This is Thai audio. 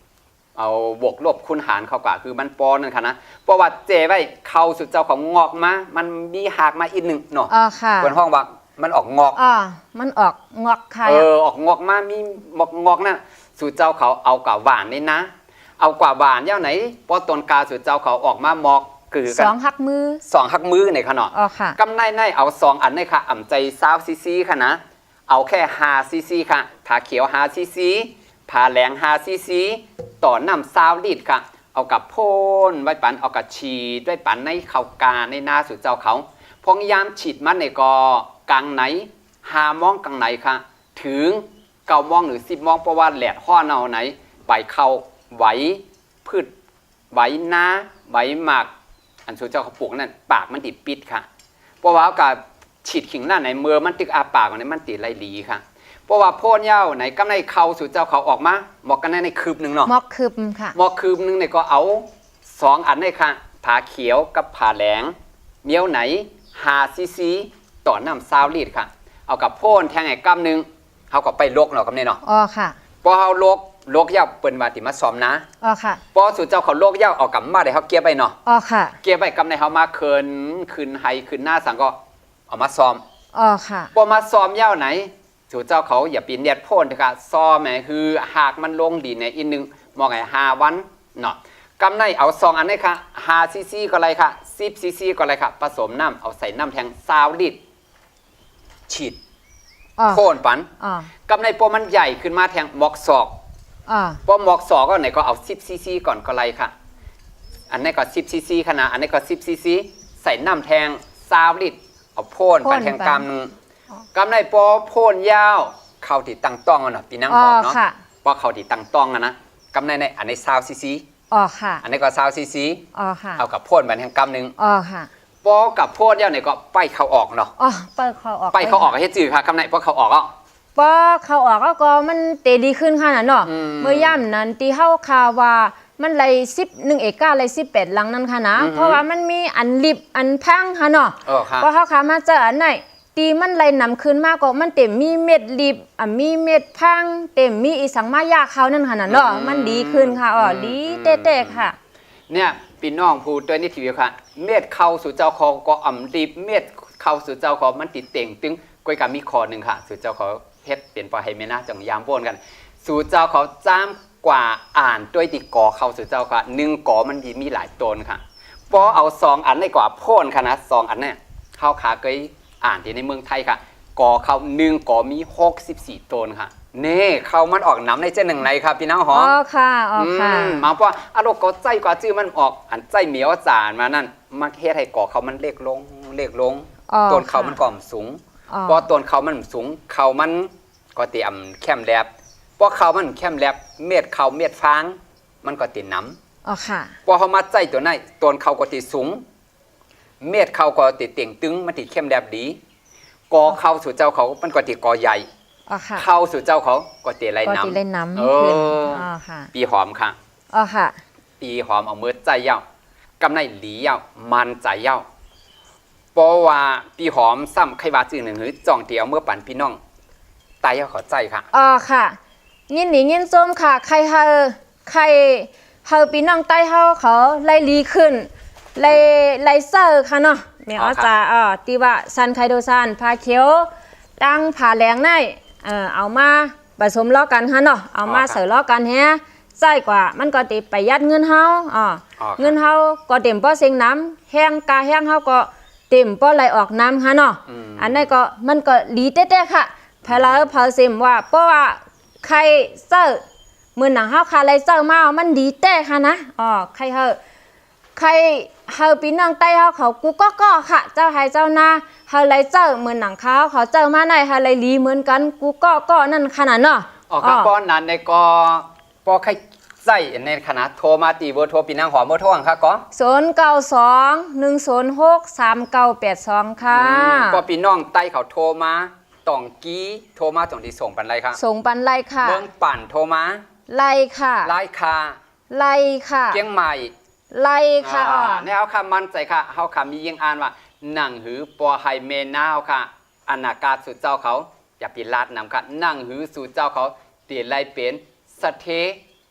เอาบวกลบคูณหารเข้ากว่าคือมันปอนั่นค่ะนะเพราะว่าเจไว้เข้าสุดเจ้าของงอกมา มันมีหากมาอีกหนึ่งเนาะอ๋อค่ะบนห้องว่ามันออกงอกอ๋อมันออกงอกค่ะเออออกงอกมามีงอกงอกนั่นสุดเจ้าเขาเอากว่าหวานนี่นะ เอากว่าหวานเย่าไหนเพราะตนกาสุดเจ้าเขาออกมาหมอกคือสกันองหักมือสองหักมือในขนาะอ๋อค่ะกำไนในเอาสองอันในค่ะอ่ำใจซาวซีซีค่ะนะ เอาแค่ฮาซีซีค่ะผาเขียวฮาซีซีผาแหลงฮาซีซีต่อน้ำซาวลิดค่ะ เอากับพ่นไว้ปันเอากับฉีดไว้ปันในเขากาในหน้าสุดเจ้าเขาพองยามฉีดมันในกอกลางไหนหามองกลางไหนค่ะ ถึงเก้ามองหรือสิบมองเพราะว่าแหลดห้อเอาไหนใบเข้า ไหวพืชไหวหน้าไหวหมาก อันสุดเจ้าเขาปลูกนั่นปากมันติดปิดค่ะเพราะว่ากับฉีดขิงหน้าไหนเมื่อมันติดอาปากในมันติดไรหลีค่ะเพราะว่าโพ่นเหย้าไหนกำในเขาสู่เจ้าเขาออกมาหมอกกันในในคืบหนึ่งเนาะมอกคืบค่ะหมอกคืบหนึ่งเนี่ยก็เอาสองอันเลยค่ะผาเขียวกับผาแหลงเมียวไหนหาซีซีต่อน้ำซาวลีดค่ะ เอากับโพ่นแทงไอ้กำหนึ่งเขาก็ไปลกเนาะกำในเนาะอ๋อค่ะพอเขาลก ลกเหย้าเปิ้นว่าติมาซ้อมนะอ๋อค่ะพอสู่เจ้าเขาลกเหย้าเอากำมาได้เขาเกียบไปเนาะอ๋อค่ะเก็บไว้กำในเขามาเคินคืนไฮคืนหน้าสังก็เอามาซ้อมอ๋อค่ะพอมาซ้อมยาวไหนสู่เจ้าเขาอย่าปีนเนียดโพ่นเถอะค่ะซ้อมแหมคือหากมันลงดีเนี่ยอีกหนึ่งมองไงหาวันเนาะกำในเอาซองอันนี้ค่ะหาซีซีก็อะไรค่ะซิบซีซีก็อะไรค่ะผสมน้ำเอาใส่น้ำแทงซาวลิตรฉีดอ๋อโพ่นปันอ๋อกำในพอมันใหญ่ขึ้นมาแทงหมอกศอกอ๋อ พอหมอกศอกก็ไหนก็เอาซิบซีซีก่อนก็อะไรค่ะ อันนี้ก็ซิบซีซีขนาดอันนี้ก็ซิบซีซีใส่น้ำแทงซาวลิตรเอาโพ่นปันแทงกำหนึงกำในปอโพ่นยาวเข้าที่ตั้งต้องอะเนาะปีนังอ๋หออมเนาะค่ะปอเข้าที่ตั้งต้องอะนะกำในในอันในซาวซีซีอ๋อค่ะ อันนี้ก็ซาวซีซีอ๋อค่ะเอากับโพ่นบันแห่งกำหนึ่งอ๋อค่ะปอกับโพ่นยาวเนี่ยก็ไปเข้าออกเนาะอ๋อเปิดเขาออกไปเข้าออกให้จืดค่ะกำในปอเข้าออกอะ พอเขาออกแล้วก็มันเตดีขึ้นค่ะน่ะเนาะอืมเมื่อย่ำนั้นตีเฮาคาว่ามันเลยสิบหนึ่งเอกาเลยสิบแปดหลังนั่นค่ะนะอือฮึเพราะว่ามันมีอันลิบอันพังค่ะเนาะเออค่ะพอเขาขามาเจออันไหนตีมันไหลนำคืนมากก็มันเต็มมีเม็ดลิบอะมีเม็ดพังเต็มมีอีสังมายาเขานั่นค่ะน่ะเนาะมันดีขึ้นค่ะอ๋อดีเต้ๆค่ะ เนี่ยพี่น้องผู้ตัวนี้ทีเดียวค่ะ เม็ดเข้าสู่เจ้าของก็อ่ำรีบเม็ดเข้าสู่เจ้าของมันติดเต่งตึงก้อยกับมีคอหนึ่งค่ะ สู่เจ้าของ เฮ็ดเปลี่ยนปอให้แม่นาจังยามโวนกัน สู่เจ้าเขาจ้ามกว่าอ่านด้วยติกอเข้าสู่เจ้าค่ะหนึ่งกอมันมีมีหลายตนค่ะพอเอาสองอันในกว่าโพ่นค่ะนะสองอันเนี่ยเข้าขาเคยอ่านที่ในเมืองไทยค่ะกอเข้าหนึ่งกอมีหกสิบสี่ตนค่ะเน่เข้ามันออกน้ำในเจ้าหนึ่งไหนครับพี่น้องหอ๋ออมค่ะอ๋อค่ะมมาเพราะว่าอารมณ์ก็ใจกว่าจื้อมันออกอันใจเหมียวจานมานั่นมาเฮ็ดให้ก่อเขามันเล็กลงเล็กลงอ๋อต้นเขาค่ะมันก่อมสูง อ๋อพอต้นเขามันสูงเขามันก็เตรียมแคมแลบพอเขามันแคมแลบเม็ดเขาเม็ดฟาง มันก็ติดน้ำอ๋อค่ะพอเขามาใจตัวไหนต้นเขาก็ติดสูง เม็ดเขาก็ติดเต่งตึงมันติดเข้มแลบดีกอเขาสู่เจ้าเขามันก็ติดกอใหญ่อ๋อค่ะเข้าสู่เจ้าเขาก็ติดไรก็น้ำติเล่นน้ำเอขึ้นออ๋อค่ะปีหอมค่ะอ๋อค่ะปีหอมเอามือใจเย้ากำในหลีเย้ามันใจเย้า เพราะว่าปีหอมซ้ำไขว่าจื่อหนึ่งหือจ่องเตียวเมื่อปั่นพี่น้องตายเย้าเขอใจค่ะอ๋อค่ะยินดียินส้มค่ะใครเฮาใครเฮาปีน้องใต้เฮาเขาไล่ลีขึ้นไล่ไล่เซอร์ค่ะเนาะแม่อ๋อ๋ออครับจ้าอ๋อตีว่าซันไคโดซานพาเขียวตั้งผ่าแหลงในเอ่อเอามาผสมล้อกันค่ะเนาะเอามาเสริล้อกันแฮะใส่กว่ามันก็ติประหยัดเงินเฮาอ๋ออ๋อครับเงินเฮาก็เต็มป้อเสียงน้ำแห้งกาแห้งเฮาก็ เต็มป้อไหลออกน้ำค่ะเนาะอืมอันนั้นก็มันก็ดีเต้ๆค่ะพะเลาเพอซิมว่าเพราะว่าใครเซอร์มือหนังเฮาคาไรเซอร์มามันดีเต้ค่ะนะอ๋อใครเฮาใครเฮาปีน้องใต้เฮาเขากูก็ก็ค่ะ เจ้าไห้เจ้านาเฮาไรเซอร์มือหนังเขาเขาเจอมาในเฮาไรลีเหมือนกันกูก็ก็นั่นขนาดเนาะออกกับป้อนนั้นในก็ปอไข่ ใจในคณะโทรมาตีเบอร์โทรปีนางหอมเบอร์โทรอังค่ะก็ศูนย์เก้าสองหนึ่งศูนย์หกสามเก้าแปดสองค่ะก็ปีน้องใต้เขาโทรมาต่องกี้โทรมาจ่องที่ส่งปันไรค่ะ ส่งปันไล่ค่ะเมืองปั่นโทรมาไล่ค่ะไล่คาไล่ค่ะเกียงใหม่ไล่ค่ะอ๋ออ่าแนวค่ะมั่นใจค่ะเฮาค่ะมียิงอ่านว่าหนังหือปอไฮเมนาวค่ะอนนากาศสู่เจ้าเขา อย่าปิลาดนำค่ะหนังหือสู่เจ้าเขาเตียนไลเป็นสะเท